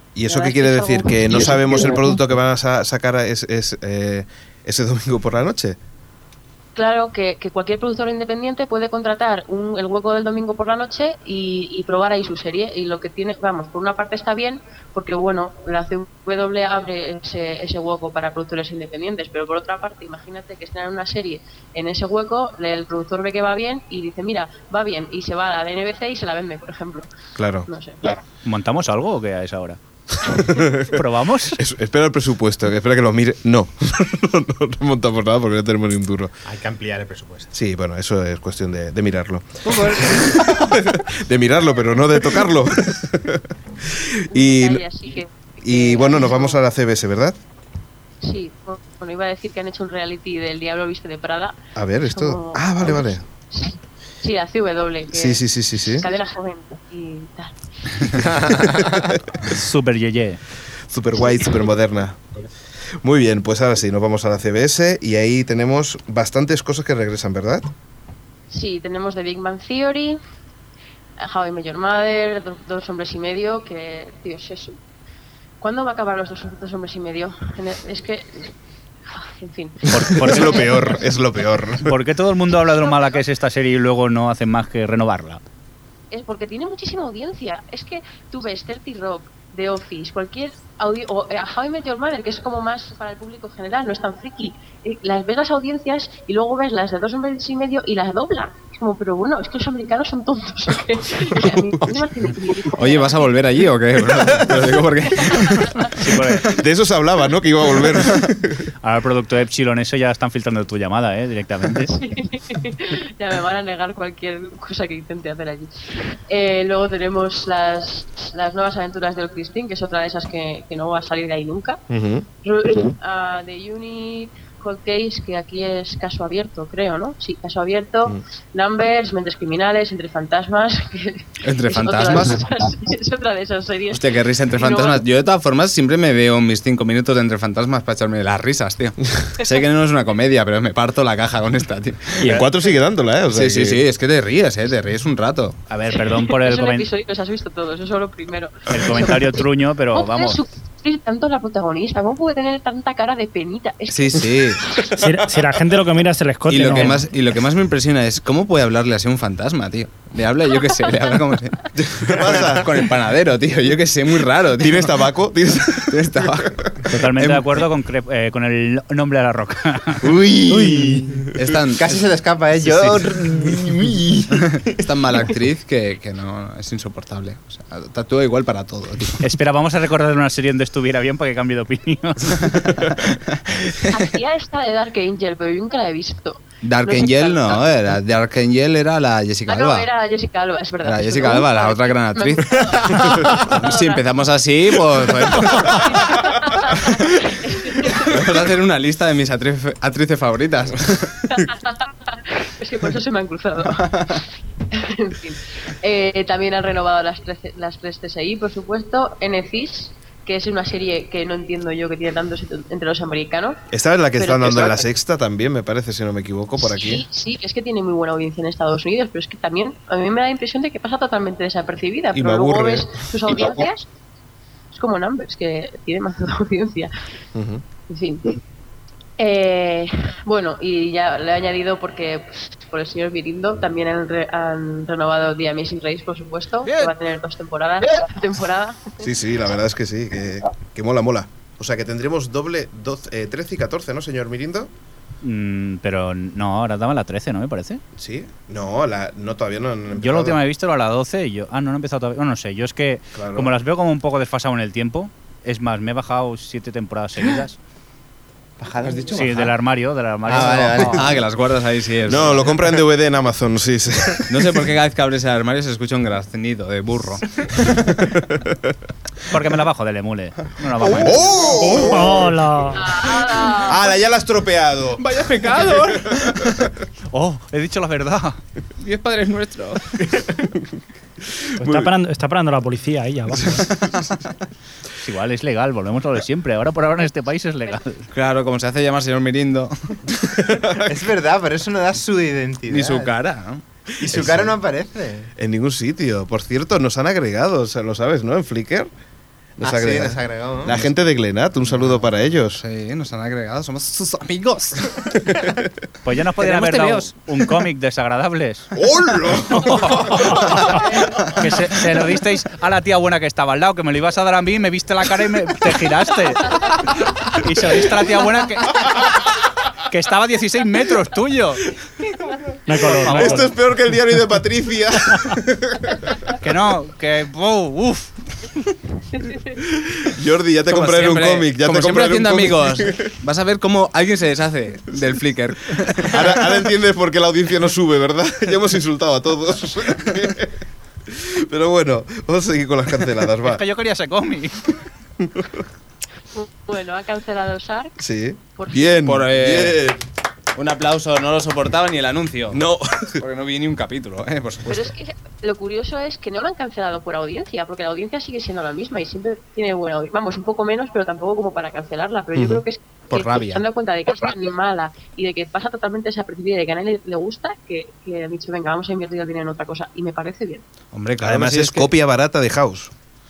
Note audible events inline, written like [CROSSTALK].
¿Y eso La qué verdad quiere es que es decir? algo- ¿Que no Y eso sabemos quiere el decir- producto que van a sa- sacar es, es, eh, ese domingo por la noche? Claro que, que cualquier productor independiente puede contratar un- el hueco del domingo por la noche y, y probar ahí su serie. Y lo que tiene, vamos, por una parte está bien, porque bueno, la CW abre ese, ese hueco para productores independientes, pero por otra parte, imagínate que estrenan una serie en ese hueco, el productor ve que va bien y dice, mira, va bien, y se va a la NBC y se la vende, por ejemplo. Claro. No sé. ¿Montamos algo o qué a esa hora? ¿Probamos? Es- espera el presupuesto, que espera que lo mire. No. [LAUGHS] no, no, no montamos nada porque no tenemos ni un duro. Hay que ampliar el presupuesto. Sí, bueno, eso es cuestión de, de mirarlo. de mirarlo, pero no de [LAUGHS] tocarlo. y, Ahí, así que- y bueno, nos vamos a la CBS, ¿verdad? Sí, bueno, iba a decir que han hecho un reality del Diablo Viste de Prada. A ver, esto. Ah, vale, vale. Sí, la CW. que- Sí, sí, sí, sí, sí. Cadena joven y tal. Super yeye. Super guay, super moderna. Muy bien, pues ahora sí, nos vamos a la CBS y ahí tenemos bastantes cosas que regresan, ¿verdad? Sí, tenemos The Big Bang Theory, How I Met Your Mother, Do- Dos Hombres y Medio, que, Dios, eso. ¿Cuándo va a acabar los dos, Dos Hombres y Medio? En el- Es que... En fin. ¿Por, por es qué, lo peor, es lo peor. por qué todo el mundo habla de lo mala que es esta serie y luego no hacen más que renovarla? Es porque tiene muchísima audiencia. Es que tú ves 30 Rock, The Office, cualquier audio... O eh, How I Met Your Mother, que es como más para el público en general, no es tan friki. eh, Las ves las audiencias y luego ves las de Dos Hombres y Medio y las doblan. Es como, pero bueno, es que los americanos son tontos. ¿o [LAUGHS] qué? O sea, a mí no me tiene que ir. Oye, ¿vas a volver allí o [LAUGHS] qué? bro? Te lo digo porque... De eso se hablaba, ¿no? Que iba a volver. Ahora el producto Epsilon, eso ya están filtrando tu llamada, ¿eh? Directamente. ya me van a negar cualquier cosa que intente hacer allí. Eh, luego tenemos las, las nuevas aventuras del Christine, que es otra de esas que, que no va a salir de ahí nunca. Ujú. Ru- ah, The Unit, Cold Case, que aquí es caso abierto, creo, ¿no? Sí, caso abierto. Numbers, Mentes Criminales, Entre Fantasmas. [LAUGHS] que ¿Entre es otra de fantasmas? esas- [LAUGHS] es otra de esas series. Hostia, qué risa entre Y luego- fantasmas. Yo de todas formas siempre me veo mis cinco minutos de entre fantasmas para echarme las [LAUGHS] risas, tío. sé que no es una comedia, pero me parto la caja con esta, tío. Y en cuatro sigue dándola, ¿eh? O sea Sí, sí, que- sí, es que te ríes, eh, te ríes un rato. A ver, perdón por el, es un comen- episodio que os has visto todos, eso es lo primero. el comentario truño, pero ¿Cómo vamos. puede sufrir tanto la protagonista? ¿Cómo puede tener tanta cara de penita? Es Sí, sí. Si, si la gente lo que mira es el escote, Y lo, ¿no? que más, y lo que más me impresiona es cómo puede hablarle así a un fantasma, tío. Le habla, yo qué sé, le habla como... ¿Qué pasa? [LAUGHS] Con el panadero, tío, yo qué sé, muy raro, tío. ¿Tienes tabaco? ¿Tienes- [LAUGHS] Tienes tabaco. Totalmente Em- de acuerdo con, Crep- eh, con el nombre de la roca. [LAUGHS] Uy. Es tan, Casi se te escapa, ¿eh? Yo. Uy. es tan mala actriz que, que no, es insoportable. O sea, tatúa igual para todo, tío. Espera, vamos a recordar una serie donde estuviera bien para que cambie de opinión. Hacía esta de Dark Angel, pero yo nunca la he visto. Dark sé Angel qué tal. no, era, Dark Angel era la Jessica Ah, no, Alba. era Jessica Alba, es verdad. Era Es Jessica verdad. Alba, la otra gran actriz. [LAUGHS] [LAUGHS] Perdona. Si empezamos así, pues. [LAUGHS] joder. Vamos a hacer una lista de mis actriz- actrices favoritas. [LAUGHS] Es que por eso se me han [LAUGHS] cruzado. En fin. Eh, también han renovado las, 13 las tres TSI, por supuesto. NCIS, que es una serie que no entiendo yo que tiene tantos entre los americanos. Esta es la que Pero están que dando en está- la sexta también, me parece, si no me equivoco, por aquí. Sí, sí, es que tiene muy buena audiencia en Estados Unidos, pero es que también a mí me da la impresión de que pasa totalmente desapercibida. Y me pero luego aburre. ves sus audiencias, es como Numbers, que tiene más [LAUGHS] audiencia. Ujú. En fin. Eh, bueno, y ya le he añadido porque pues, por el señor Virindo también han, re- han renovado The Amazing Race, por supuesto, que va a tener dos temporadas. la temporada. Sí, sí, la verdad es que sí, que, que mola, mola. O sea que tendremos doble 12, eh, 13 y 14, ¿no, señor Mirindo? Mm, pero no, ahora daban la 13, ¿no me parece? Sí. No, la, no todavía no han Yo empezado. la última que he visto era la 12 y yo... Ah, no, no he empezado todavía. No, no sé, yo es que Claro. como las veo como un poco desfasado en el tiempo, Es más, me he bajado siete temporadas seguidas. ¿Bajado? ¿Has dicho Sí, bajar? del armario, del armario. Ah, [LAUGHS] vale, vale. Ah, que las guardas ahí sí es. No, lo compra en DVD en Amazon, sí. [LAUGHS] sí. No sé por qué cada vez que abres el armario se escucha un graznido [LAUGHS] de burro. Porque me la bajo del emule. No la bajo. ¡Oh! ¡Hola! ¡Hala, ya la has tropeado! ¡Vaya pecado! Oh, he dicho la verdad. Dios Padre Nuestro. Está parando, está parando la policía ahí abajo. Es igual, es legal, volvemos a lo de siempre. Ahora por ahora en este país es legal. Claro, como se hace llamar señor Mirindo. Es verdad, pero eso no da su identidad. Ni su cara, ¿no? eh. Y su cara no aparece. En ningún sitio. Por cierto, nos han agregado, o sea, lo sabes, ¿no? En Flickr. Ah, sí, agrega- nos agregó, ¿no? La gente de Glenat, un saludo para ellos. Sí, nos han agregado, somos sus amigos. Pues ya nos podrían Tenemos haber dado TVOs. un cómic desagradables. [LAUGHS] ¡Hola! Que se, se lo disteis a la tía buena que estaba al lado, que me lo ibas a dar a mí, me viste la cara y me, te giraste. Y se lo diste a la tía buena que, que estaba a 16 metros tuyo. No hay color, no hay Esto color. es peor que el diario de Patricia. Que no, que. wow, ¡Uf! Jordi, ya te Como compraré un siempre, cómic. Ya como te siempre compraré un haciendo cómic. amigos. Vas a ver cómo alguien se deshace del Flickr. [LAUGHS] Ahora, ahora entiendes por qué la audiencia no sube, ¿verdad? [LAUGHS] Ya hemos insultado a todos. [LAUGHS] Pero bueno, vamos a seguir con las canceladas, Es va. que yo quería ese cómic. Bueno, ha cancelado Shark. Sí. Por- Bien. Por, eh, bien. [LAUGHS] Un aplauso, no lo soportaba ni el anuncio. No. [LAUGHS] Porque no vi ni un capítulo, ¿eh? Pero por supuesto. es que lo curioso es que no lo han cancelado por audiencia, porque la audiencia sigue siendo la misma y siempre tiene buena audiencia. Vamos, un poco menos, pero tampoco como para cancelarla. Pero yo creo que es Por que rabia. Se han dado cuenta de que es tan mala y de que pasa totalmente desapercibida y de que a nadie le gusta, que, que han dicho, venga, vamos a invertir el dinero en otra cosa. Y me parece bien, Hombre, Además sí, es que- copia barata de House.